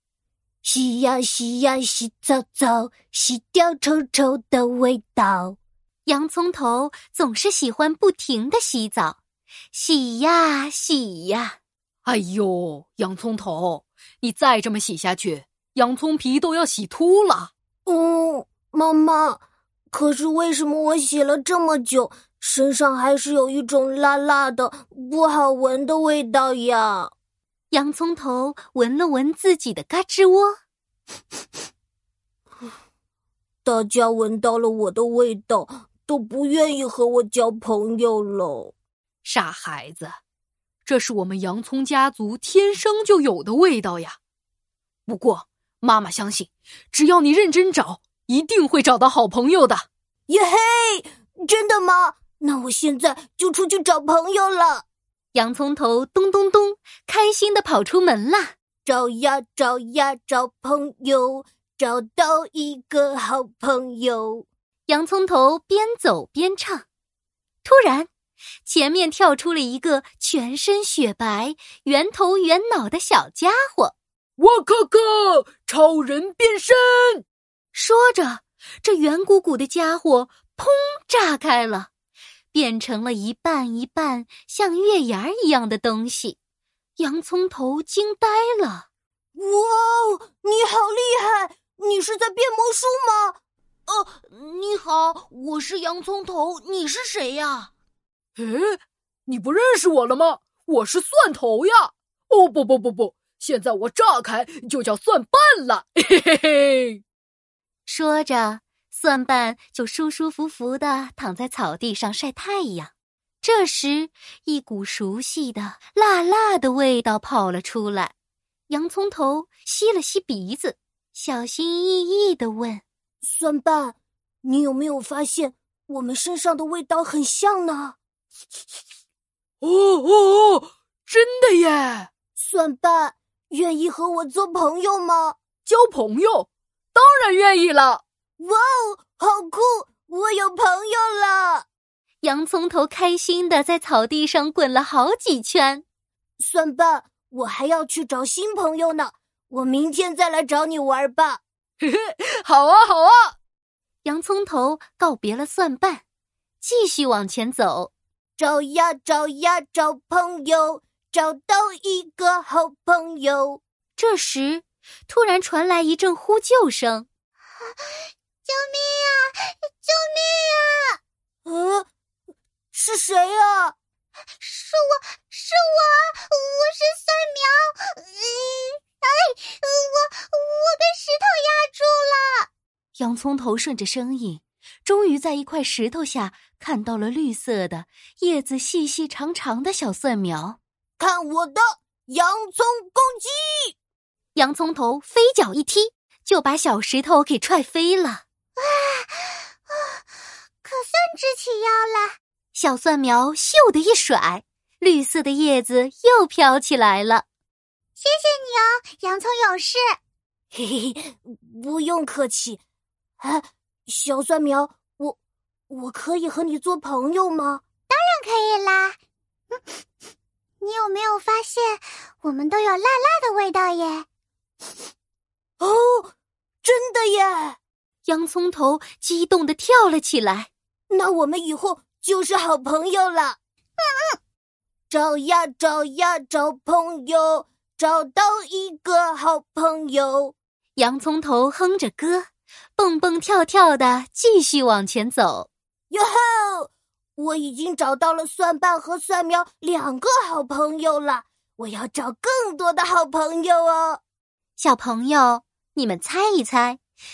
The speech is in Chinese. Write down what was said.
洗呀洗呀洗澡澡，洗掉臭臭的味道。洋葱头总是喜欢不停的洗澡，洗呀洗呀。哎呦，洋葱头，你再这么洗下去，洋葱皮都要洗秃了。嗯，妈妈，可是为什么我洗了这么久，身上还是有一种辣辣的、不好闻的味道呀？洋葱头闻了闻自己的嘎吱窝，大家闻到了我的味道，都不愿意和我交朋友了。傻孩子，这是我们洋葱家族天生就有的味道呀。不过，妈妈相信，只要你认真找，一定会找到好朋友的。耶嘿，真的吗？那我现在就出去找朋友了。洋葱头咚咚咚，开心的跑出门啦！找呀找呀找朋友，找到一个好朋友。洋葱头边走边唱，突然，前面跳出了一个全身雪白、圆头圆脑的小家伙。我靠靠！超人变身！说着，这圆鼓鼓的家伙砰炸开了。变成了一半一半像月牙儿一样的东西，洋葱头惊呆了。哇哦，你好厉害！你是在变魔术吗？呃，你好，我是洋葱头，你是谁呀？诶，你不认识我了吗？我是蒜头呀！哦不不不不，现在我炸开就叫蒜瓣了，嘿嘿嘿。说着。蒜瓣就舒舒服服的躺在草地上晒太阳。这时，一股熟悉的辣辣的味道跑了出来。洋葱头吸了吸鼻子，小心翼翼的问：“蒜瓣，你有没有发现我们身上的味道很像呢？”“哦哦哦，真的耶！”“蒜瓣，愿意和我做朋友吗？”“交朋友，当然愿意了。”哇哦，好酷！我有朋友了。洋葱头开心的在草地上滚了好几圈。蒜瓣，我还要去找新朋友呢，我明天再来找你玩吧。嘿嘿，好啊，好啊！洋葱头告别了蒜瓣，继续往前走。找呀找呀找朋友，找到一个好朋友。这时，突然传来一阵呼救声。救命啊！救命啊！嗯，是谁呀、啊？是我，是我，我是蒜苗。嗯，哎，我我被石头压住了。洋葱头顺着声音，终于在一块石头下看到了绿色的叶子细细长长的小蒜苗。看我的洋葱攻击！洋葱头飞脚一踢，就把小石头给踹飞了。哦可算直起腰了，小蒜苗咻的一甩，绿色的叶子又飘起来了。谢谢你哦，洋葱勇士。 嘿嘿嘿，不用客气。哎，小蒜苗，我我可以和你做朋友吗？当然可以啦。 嗯、你有没有发现，我们都有辣辣的味道耶？哦，真的耶！洋葱头激动的跳了起来。那我们以后就是好朋友了。嗯、找呀找呀找朋友，找到一个好朋友。洋葱头哼着歌，蹦蹦跳跳的继续往前走。哟吼！我已经找到了蒜瓣和蒜苗两个好朋友了。我要找更多的好朋友哦。小朋友，你们猜一猜。